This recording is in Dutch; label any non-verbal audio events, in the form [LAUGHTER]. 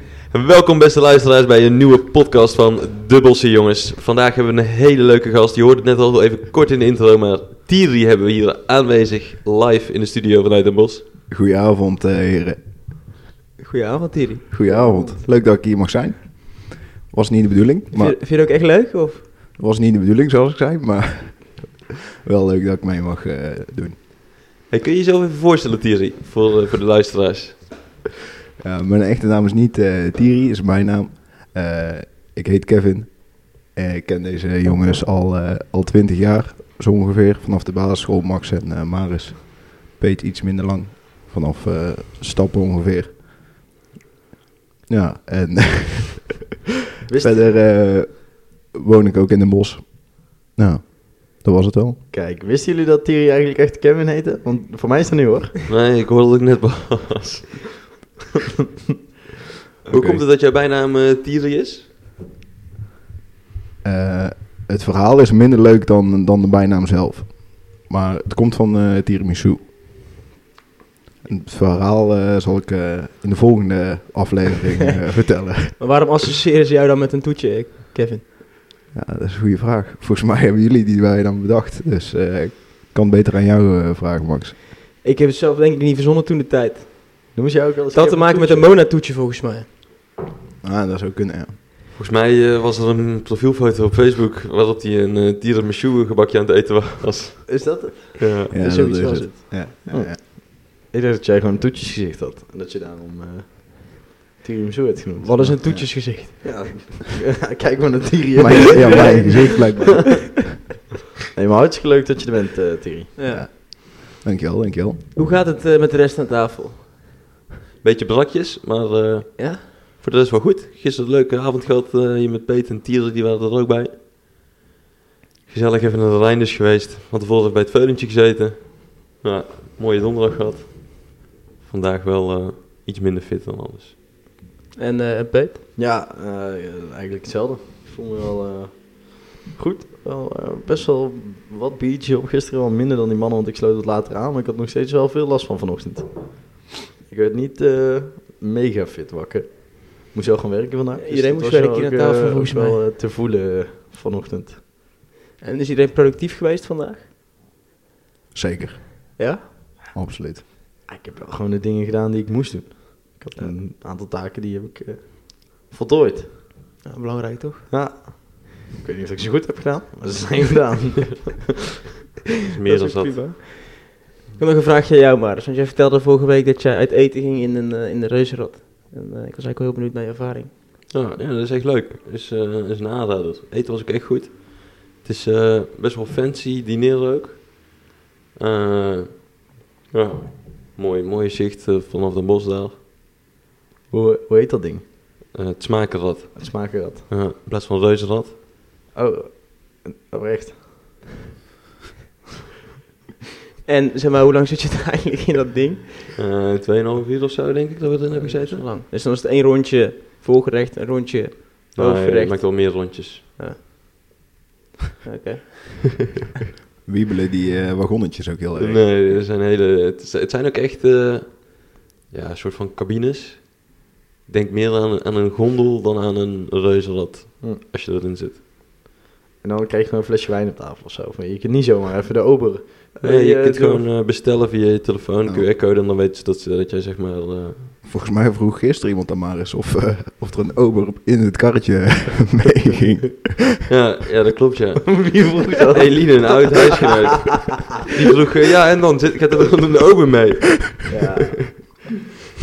Welkom beste luisteraars bij een nieuwe podcast van Dubbelse Jongens. Vandaag hebben we een hele leuke gast. Je hoort het net al even kort in de intro, maar Tiri hebben we hier aanwezig live in de studio vanuit Den Bosch. Goedenavond, eh, heren. Goedenavond, Thierry. Goedenavond. Leuk dat ik hier mag zijn. Was niet de bedoeling, maar Vind, je, vind je het ook echt leuk? Of? was niet de bedoeling zoals ik zei, maar [LAUGHS] wel leuk dat ik mee mag eh, doen. Hey, kun je jezelf even voorstellen, Thierry, voor, eh, voor de luisteraars? Eh, mijn echte naam is niet eh Thierry, is mijn naam. Eh, ik heet Kevin. Eh, ik ken deze jongens al, eh, al 20 jaar, zo ongeveer. Vanaf de basisschool, Max en eh, Maris. Peet iets minder lang. Vanaf eh, stappen ongeveer. Ja, en [LAUGHS] Wist verder eh, woon ik ook in Den Bosch. Nou, dat was het wel. Kijk, wisten jullie dat Thierry eigenlijk echt Kevin heette? Want voor mij is dat nu hoor. Nee, ik hoorde dat ik net was. Hoe Oké. komt het dat jouw bijnaam eh Thierry is? Eh, het verhaal is minder leuk dan, dan de bijnaam zelf. Maar het komt van eh tiramisu. En Het verhaal eh, zal ik eh, in de volgende aflevering [LAUGHS] eh, vertellen. Maar waarom associëren ze jou dan met een toetje, eh, Kevin? Ja, dat is een goede vraag. Volgens mij hebben jullie die bij dan bedacht. Dus eh, ik kan het beter aan jou eh, vragen, Max. Ik heb het zelf denk ik niet verzonnen toen de tijd. Noemen ze jou ook wel eens Het had te maken Kevin met een Toetje? Mona-toetje volgens mij. Ah, dat zou kunnen, ja. Volgens mij eh, was er een profielfoto op Facebook waarop hij een uh, tiramisu gebakje aan het eten was. Is dat het? Ja. Ja, dat Zoiets is was het. het. Ja, ja, Oh. ja. Ik dacht dat jij gewoon een toetjesgezicht had. En dat je daarom eh tiramisu hebt genoemd. Wat is een toetjesgezicht? Ja, [LAUGHS] kijk maar naar Thierry. Mijn, ja, mijn gezicht [LAUGHS] blijkbaar. Nee, maar hartstikke leuk dat je er bent, eh Thierry. Ja. Dankjewel, dankjewel. Hoe gaat het eh, met de rest aan tafel? Beetje brakjes, maar eh, Ja? voor de rest wel goed. Gisteren een leuke avond gehad eh, hier met Peet en Thierry, die waren er ook bij. Gezellig even naar de Reinders geweest, want tevoren bij het veulentje gezeten. Ja, mooie donderdag gehad. Vandaag wel eh, iets minder fit dan anders. En eh Peet? Ja, eh, eigenlijk hetzelfde. Ik voel me wel eh, goed. Wel, eh, best wel wat biertje op gisteren, wel minder dan die mannen, want ik sloot het later aan. Maar ik had nog steeds wel veel last van vanochtend. Ik werd niet eh, mega fit wakker. Ik moest wel gaan werken vandaag. dus Iedereen dat moest was wel werken ook, hier aan tafel, eh, volgens ook wel mij. eh, te voelen eh, vanochtend. En is iedereen productief geweest vandaag? Zeker, Ja? absoluut. Ah, Ik heb wel gewoon de dingen gedaan die ik moest doen. Ik had een aantal taken die heb ik eh, voltooid. Nou, belangrijk toch? Ja. Ik weet niet of ik ze goed heb gedaan, maar ze [LAUGHS] zijn gedaan. Het is meer dan is ook dat. prima. Ik heb nog een vraagje aan jou, Maris. Want jij vertelde vorige week dat jij uit eten ging in, een, eh, in de Reuzenrad. En eh, ik was eigenlijk wel heel benieuwd naar je ervaring. Ja, Nou, ja, dat is echt leuk. Is, eh, is een aanrader. Eten was ook echt goed. Het is eh, best wel fancy, dineren ook. Eh, ja, mooi, mooie zicht eh, vanaf de bos daar. hoe, hoe heet dat ding? Eh, het smakenrad. Het smakenrad. Ja, in plaats van reuzenrad. Oh, oprecht. En zeg maar, hoe lang zit je daar [LAUGHS] eigenlijk in dat ding? Eh 2,5 uur of zo denk ik dat we erin hebben Dat is wel gezeten. lang. Dus dan is het één rondje voorgerecht, een rondje Nee, het hoofdgerecht. maakt wel meer rondjes. Oké. Wiebelen die eh, wagonnetjes ook heel erg. Nee, er zijn hele, het, is- het zijn ook echt eh, ja, een soort van cabines. Ik denk meer aan, aan een gondel dan aan een reuzenrad. Hm. Als je erin zit. En dan krijg je gewoon een flesje wijn op tafel of zo. Maar je kunt niet zomaar even de ober. Nee, je eh, kunt doen. gewoon eh, bestellen via je telefoon, Oh. QR-code, en dan weten ze dat, ze- dat jij zeg maar... eh, Volgens mij vroeg gisteren iemand aan Maris of, eh, of er een ober op- in het karretje [LAUGHS] mee ging. Ja, ja, dat klopt, ja. [LAUGHS] Wie [LAUGHS] vroeg dat? Eline, een oud [LAUGHS] huisgenoot. Die vroeg, eh, ja, en dan zit, gaat er gewoon een ober mee. [LAUGHS] Ja.